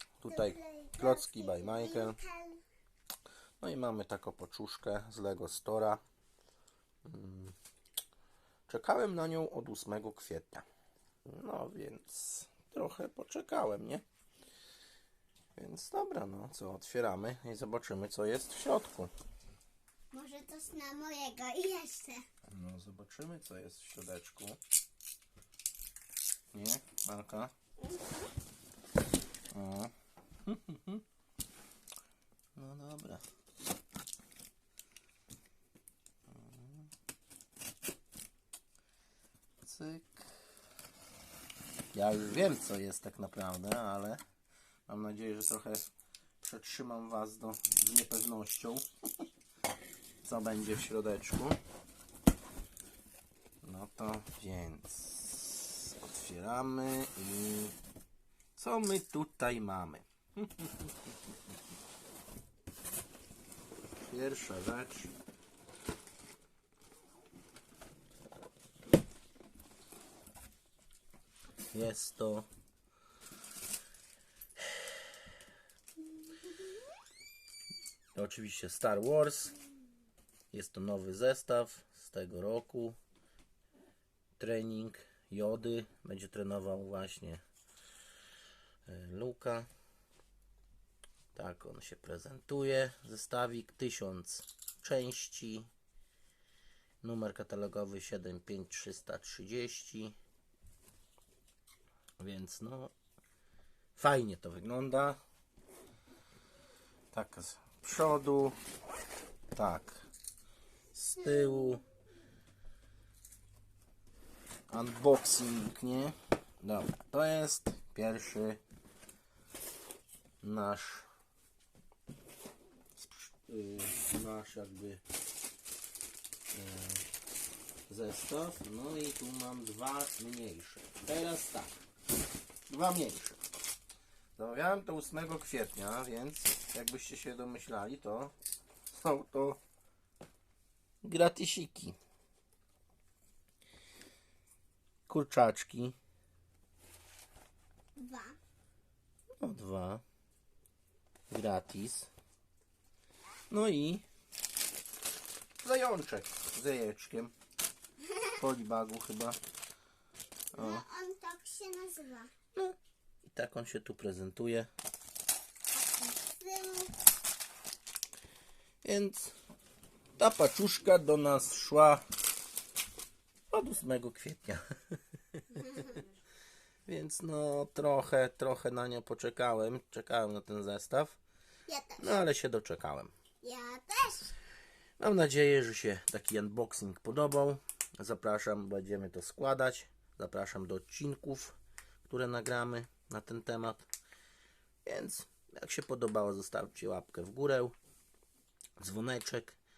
Tutaj klocki by Michael. No i mamy taką poczuszkę z Lego Stora. Mm. Czekałem na nią od 8 kwietnia. No więc trochę poczekałem, nie? Więc dobra, no co, otwieramy i zobaczymy co jest w środku. Może to na mojego i jeszcze. No zobaczymy co jest w środeczku. Nie, Marka? O. No dobra. Cyk. Ja już wiem co jest tak naprawdę, ale mam nadzieję, że trochę przetrzymam Was do, z niepewnością, co będzie w środeczku. No to więc otwieramy i co my tutaj mamy? Pierwsza rzecz. Jest to oczywiście Star Wars. Jest to nowy zestaw z tego roku. Trening Jody. Będzie trenował właśnie Luka. Tak on się prezentuje. Zestawik 1000 części. Numer katalogowy 75330. Więc no fajnie to wygląda. Tak z przodu. Tak. Z tyłu. Unboxing, nie? Dobra, to jest pierwszy nasz y, nasz jakby y, zestaw. No i tu mam dwa mniejsze. Teraz tak. Dwa mniejsze. Zamawiałem to 8 kwietnia, więc jakbyście się domyślali, to są to gratisiki. Kurczaczki. Dwa. No dwa. Gratis. No i zajączek z jajeczkiem. Polibagu chyba. No on tak się nazywa. No i tak on się tu prezentuje. Więc ta paczuszka do nas szła od 8 kwietnia. Więc no trochę, trochę na nią poczekałem. Czekałem na ten zestaw. Ja też. No ale się doczekałem. Ja też. Mam nadzieję, że się taki unboxing podobał. Zapraszam, będziemy to składać. Zapraszam do odcinków, które nagramy na ten temat. Więc jak się podobało, zostawcie łapkę w górę, dzwoneczek,